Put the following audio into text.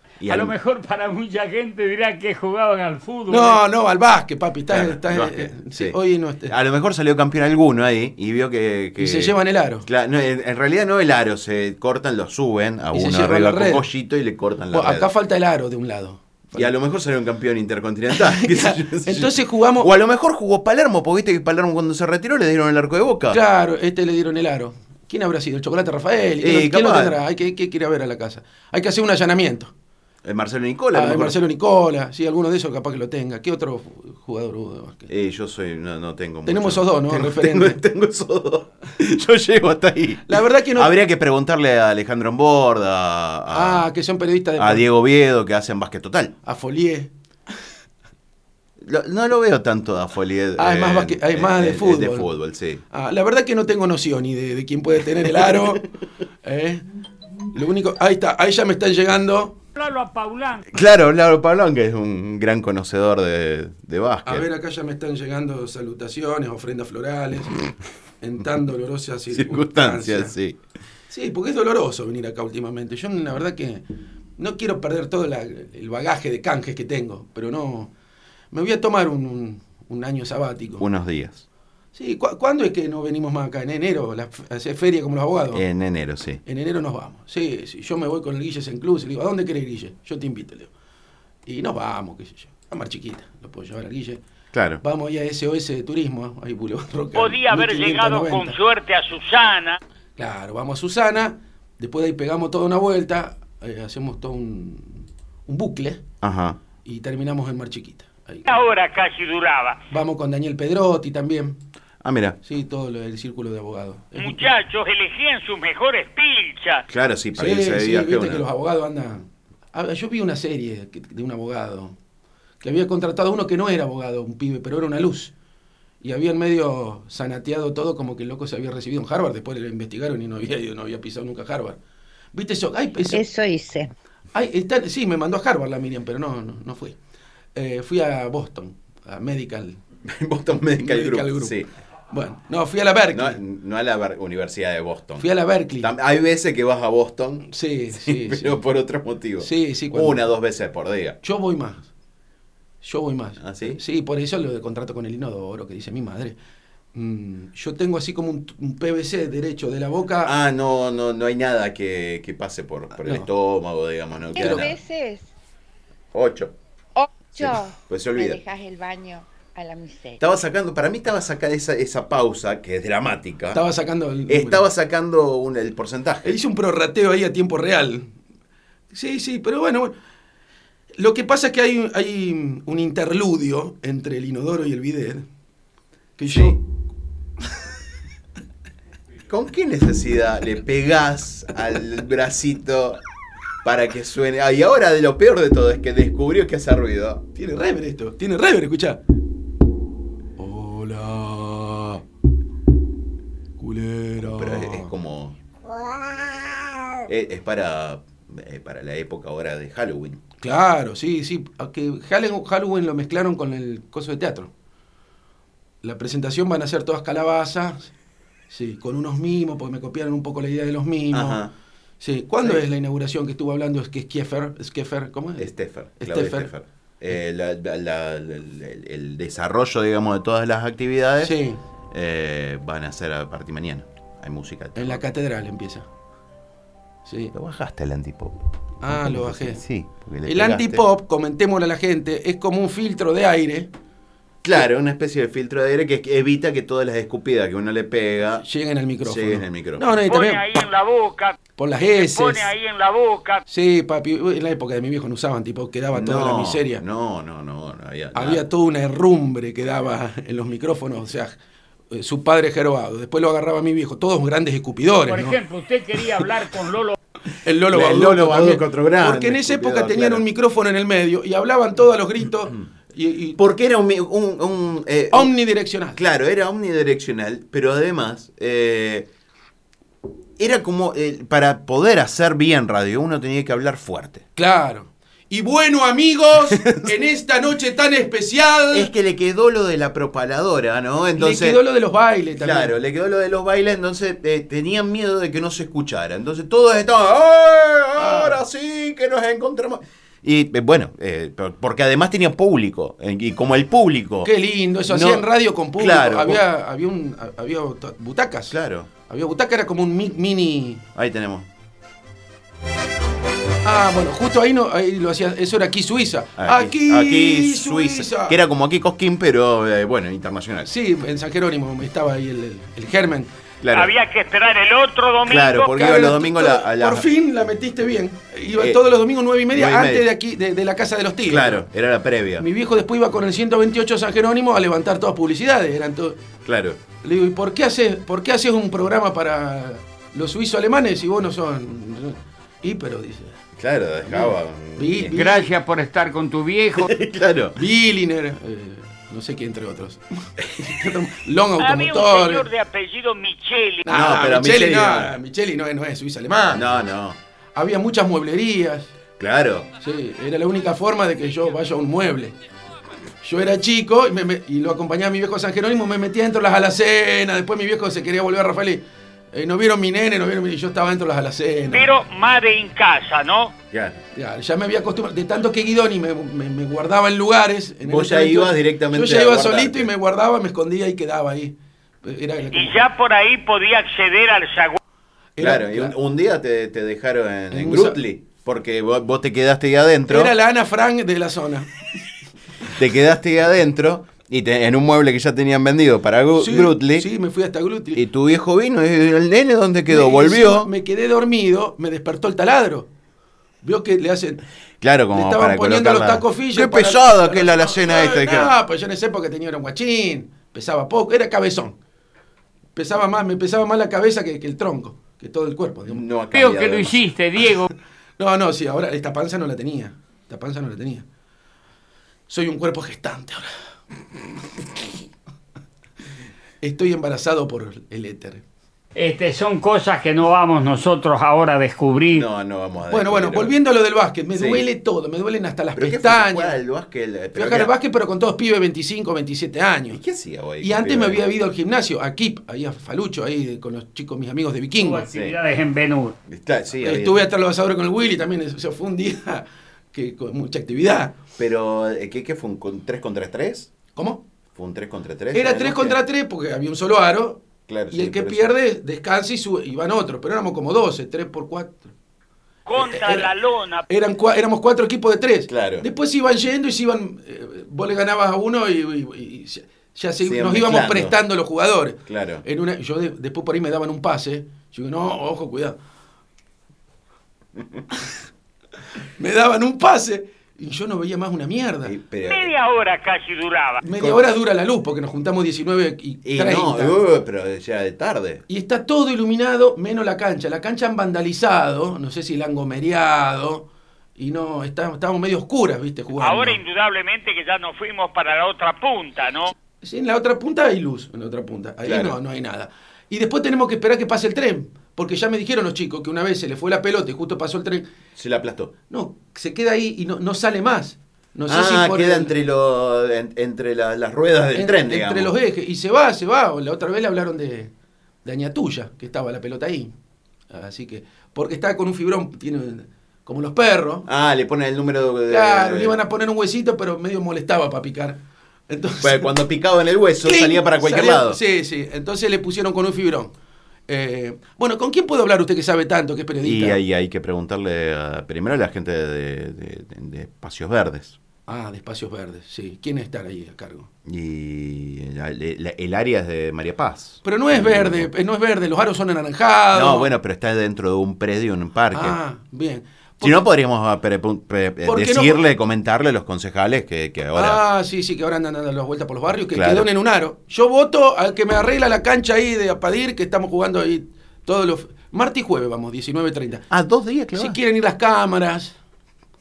Y a al- lo mejor para mucha gente dirá que jugaban al fútbol. No, no, al básquet, papi. Estás, Claro, estás- el básquet, eh, sí, sí. Hoy no est- a lo mejor salió campeón alguno ahí y vio que. que- Y se llevan el aro. Claro, no, en, en realidad no el aro, se cortan, lo suben a Y se uno llevan arriba la con red. collito y le cortan la Bueno, red. acá falta el aro de un lado. Y a lo mejor salió un campeón intercontinental. qué sé yo, qué sé yo. Entonces jugamos. O a lo mejor jugó Palermo, porque viste que Palermo cuando se retiró le dieron el arco de boca. Claro, este le dieron el aro. ¿Quién habrá sido? ¿El chocolate Rafael? ¿Quién, Eh, lo- quién lo capaz. tendrá? Hay que, hay que ir a ver a la casa. Hay que hacer un allanamiento. El Eh, Marcelo Nicola. a lo Ah, el mejor. Marcelo Nicola, sí, alguno de esos capaz que lo tenga. ¿Qué otro jugador hubo de básquet? Eh, yo soy, no, no tengo mucho. Tenemos esos dos, ¿no? Tengo, Referente. tengo- tengo esos dos. Yo llego hasta ahí. La verdad que no. Habría que preguntarle a Alejandro Embord, a, a, Ah, que son periodistas de. a Diego Viedo, que hacen básquet total. A Folie. Lo- no lo veo tanto a eh, Folied. Ah, es más basque- ah, es más de eh, De fútbol. fútbol, sí. Ah, la verdad que no tengo noción ni de, de quién puede tener el aro. ¿eh? Lo único. Ahí está, ahí ya me están llegando. Hablarlo a Paulán. Claro, Lauro Pablón, que es un gran conocedor de, de básquet. A ver, acá ya me están llegando salutaciones, ofrendas florales, en tan dolorosas circunstancias, circunstancias. sí. Sí, porque es doloroso venir acá últimamente. Yo la verdad que no quiero perder todo la- el bagaje de canjes que tengo, pero no... Me voy a tomar un, un- un año sabático. Unos días. Sí, ¿cu- ¿cuándo es que no venimos más acá? ¿En enero? La, ¿Hace feria como los abogados? En enero, sí. En enero nos vamos. Sí, sí, yo me voy con el Guille en Club. Le digo, ¿a dónde querés Guille? Yo te invito, le digo. Y nos vamos, qué sé yo. A Mar Chiquita, lo puedo llevar al Guille. Claro. Vamos ahí a SOS de turismo, ¿eh? ahí Boulevard Roca. Podía haber llegado 1590. con suerte a Susana. Claro, vamos a Susana, después de ahí pegamos toda una vuelta, eh, hacemos todo un, un bucle Ajá. y terminamos en Mar Chiquita. Ahí. Una hora casi duraba. Vamos con Daniel Pedrotti también, Ah, mira. sí, todo lo del círculo de abogados. Es un- Muchachos, elegían sus mejores pilchas. Claro, sí, para Sí, irse de sí, viaje viste uno. que los abogados andan... Ah, Yo vi una serie que- de un abogado que había contratado a uno que no era abogado, un pibe, pero era una luz. Y habían medio sanateado todo como que el loco se había recibido en Harvard, después lo investigaron y no había ido, no había pisado nunca Harvard. ¿Viste eso? Ay, eso- Eso hice. Ay, está- sí, me mandó a Harvard la Miriam, pero no, no, no fui. Eh, fui a Boston, a Medical. Boston Medical, Medical Group. Group. Sí. Bueno, no, fui a la Berkeley. No, no a la ver- Universidad de Boston. Fui a la Berkeley. Tam- Hay veces que vas a Boston, Sí, sí, sí. pero por otros motivos. Sí, sí, cuando- Una, dos veces por día. Yo voy más. Yo voy más. ¿Ah, sí? Sí, por eso lo de contrato con el inodoro que dice mi madre. Mm, yo tengo así como un, un PVC derecho de la boca. Ah, no, no, no hay nada que, que pase por, por el No. estómago, digamos, no queda ¿Tres nada. veces? Ocho. Ocho. Sí, pues se me olvida. dejas el baño a la miseria. Estaba sacando, para mí estaba sacando esa, esa pausa, que es dramática. estaba sacando el. número. E estaba sacando un- el porcentaje. Hice un prorrateo ahí a tiempo real. Sí, sí, pero bueno. bueno. Lo que pasa es que hay, hay un interludio entre el inodoro y el bidet. Que yo. Sí. ¿Con qué necesidad le pegás al bracito para que suene? Ah, y ahora de lo peor de todo es que descubrió que hace ruido. Tiene rever esto, tiene rever, escucha. Hola. Culero. Pero es, es como. Es, es para, eh, para la época ahora de Halloween. Claro, sí, sí. a Que Halloween, Halloween lo mezclaron con el coso de teatro. La presentación van a ser todas calabazas, sí, con unos mimos, porque me copiaron un poco la idea de los mimos. Ajá. Sí, ¿cuándo Sí. es la inauguración que estuvo hablando? Es que es Kiefer, es Kiefer, ¿cómo es? Steffer. Claudio Steffer. Steffer. Eh, la- la- la- la- el, el desarrollo, digamos, de todas las actividades Sí, eh, van a ser a partir de mañana. Hay música. en la catedral empieza. Sí. Lo bajaste el antipop. Ah, lo bajé. Sí. porque le El pegaste. antipop, comentémoslo a la gente, es como un filtro de aire, Claro, una especie de filtro de aire que evita que todas las escupidas que uno le pega lleguen al micrófono. lleguen al micrófono. No, no, y Pone también ahí en la boca, por las S. pone ahí en la boca. Sí, papi, en la época de mi viejo no usaban tipo, quedaba toda la miseria. No, no, no, no había. nada. Había toda una herrumbre que daba en los micrófonos, o sea, eh, su padre jorobado. Después lo agarraba mi viejo, todos grandes escupidores. Por ¿no? ejemplo, usted quería hablar con Lolo. El Lolo El Bauducco. Lolo también. Bauducco, otro grande Porque en esa época escupidor, tenían claro. Mm. un micrófono en el medio y hablaban todos a los gritos y, y- Porque era un. mi- un- un, eh, un- omnidireccional. claro, era omnidireccional, pero además. eh, era como. eh, para poder hacer bien radio, uno tenía que hablar fuerte. Claro. Y bueno, amigos, en esta noche tan especial, Es que le quedó lo de la propaladora, ¿no? Entonces. le quedó lo de los bailes también. Claro, le quedó lo de los bailes, entonces eh, tenían miedo de que no se escuchara. Entonces todos estaban, "¡Ay, Ah. ahora sí que nos encontramos! Y eh, bueno, eh, por- porque además tenía público, eh, y como el público... Qué lindo, eso No, hacían radio con público. claro. había, había, un, había butacas. Claro, Había butaca, era como un mi- mini. ahí tenemos. Ah, bueno, justo ahí no, ahí lo hacía, eso era aquí Suiza. Ah, Aquí, aquí Suiza. Que era como aquí Cosquín, pero eh, bueno, internacional. Sí, en San Jerónimo estaba ahí el, el- el germen. Claro, Había que esperar el otro domingo. Claro, porque- iba los domingos a la- a la- Por fin la metiste bien. Iba Eh, todos los domingos nueve y media nueve y antes media. de aquí, de, de la casa de los tíos. claro, era la previa. Mi viejo después iba con el 128 a San Jerónimo a levantar todas publicidades. Eran to- Claro. Le digo, ¿y por qué haces, por qué haces un programa para los suizos alemanes si vos no son? Y pero dice. Claro, dejaba. Vi- vi- Gracias por estar con tu viejo. claro. Billiner, eh, no sé qué entre otros. Long Había un señor Automotor. de apellido Micheli. No, pero Micheli, Micheli no, no. Micheli no es, no es suiza alemán. No, no. Había muchas mueblerías. Claro. Sí, era la única forma de que yo vaya a un mueble. Yo era chico y, me- me- y lo acompañaba a mi viejo a San Jerónimo, me metía dentro de las alacenas. Después mi viejo se quería volver a Rafael y eh, no vieron mi nene, no vieron mi Yo estaba dentro de las alacenas. Pero madre en casa, ¿no? Claro. Ya, ya me había acostumbrado. De tanto que Guidoni me, me- me guardaba en lugares. En el Vos ya restaurante, ibas directamente Yo ya a iba guardarte. solito y me guardaba, me escondía y quedaba ahí. Era, era Y como- ya por ahí podía acceder al zaguán. era- claro, y un, un día te, te dejaron en, En en un Grutli, porque vos, vos te quedaste ahí adentro, era la Ana Frank de la zona. te quedaste ahí adentro, y te- en un mueble que ya tenían vendido para Gru- Sí, Grutli, Sí, me fui hasta Grutli. y tu viejo vino, y el nene dónde quedó, Me- volvió, encima Me quedé dormido, me despertó el taladro. Vio que le hacen. claro, le como estaban para poniendo los colocarla. tacos fillos Qué para- pesada para- que es la alacena Ay, esta, dijeron. No, pues yo en esa época tenía era un guachín, pesaba poco, era cabezón. Pesaba más, me pesaba más la cabeza que, que el tronco, que todo el cuerpo. digamos. No ha cambiado Creo que lo demasiado. hiciste, Diego. No, no, sí, ahora esta panza no la tenía. Esta panza no la tenía. Soy un cuerpo gestante ahora. Estoy embarazado por el éter. Este, son cosas que no vamos nosotros ahora a descubrir. No, no vamos a Bueno, bueno, pero- volviendo a lo del básquet, me Sí. duele todo, me duelen hasta las ¿Pero qué fue? ¿Fue pestañas. al básquet? Pero Fui a que- jugar al básquet, pero con todos pibes 25, 27 años. ¿Y qué hacía hoy? Y antes me había ido al gimnasio, a Kip, ahí a Falucho, ahí con los chicos, mis amigos de Hubo Vikingo. Oh, actividades en Benur. Está- sí, había- Estuve hasta los asadores con el Willy también, o sea, fue un día que, con mucha actividad. Pero, eh, ¿qué, qué fue? ¿Un con- 3 contra 3? ¿Cómo? ¿Fue un 3 contra 3? Era 3 contra 3 porque había un solo aro. Claro, y sí, el que por eso. pierde descansa y, sube, y van otros, pero éramos como 12, 3 por 4. Este, Contra Era- la lona. Eran, cua- éramos cuatro equipos de tres. Claro. Después se iban yendo y se iban. eh, vos le ganabas a uno y, y- y ya- ya se- Se iban nos íbamos mezclando. prestando los jugadores. Claro. En una, yo de- después por ahí me daban un pase. Yo digo, no, ojo, cuidado. me daban un pase y yo no veía más una mierda. Y- pero- Media hora casi duraba. Media hora dura la luz porque nos juntamos 19 y y 30. no, uh, pero ya de tarde. Y está todo iluminado, menos la cancha. La cancha han vandalizado, no sé si la han gomereado, y no, está, estábamos medio oscuras, viste, jugando. Ahora indudablemente que ya nos fuimos para la otra punta, ¿no? Sí, en la otra punta hay luz, en la otra punta. Ahí Claro. no, no hay nada. Y después tenemos que esperar que pase el tren, porque ya me dijeron los chicos que una vez se le fue la pelota y justo pasó el tren. Se la aplastó. No, se queda ahí y no, no sale más. No sé ah, si por queda el- entre, los en- entre la- las ruedas del en- tren, entre digamos. los ejes. Y se va, se va. La otra vez le hablaron de, de Añatuya, que estaba la pelota ahí. Así que, porque está con un fibrón, tiene como los perros. Ah, le ponen el número de... Claro, le iban a poner un huesito, pero medio molestaba para picar. Entonces, Pues cuando picaba en el hueso ¡cling! salía para cualquier Salía- lado. Sí, sí. Entonces le pusieron con un fibrón. Eh, bueno, ¿con quién puedo hablar usted que sabe tanto, que es periodista? Y ahí hay que preguntarle a- primero a la gente de, de- de Espacios Verdes Ah, de Espacios Verdes, sí. ¿Quién está ahí a cargo? y la- la- el área es de María Paz. Pero no es verde, eh, no es verde. Los aros son anaranjados. No, bueno, pero está dentro de un predio, en un parque. Ah, bien. si no, podríamos ah, pre- pre- ¿Por qué no? decirle, comentarle a los concejales que, que ahora... Ah, sí, sí, que ahora andan dando las vueltas por los barrios, que Claro. quedó en un aro. Yo voto al que me arregla la cancha ahí de Apadir, que estamos jugando ahí todos los... Martes y jueves, vamos, 19.30. Ah, dos días, Si claro. quieren ir las cámaras,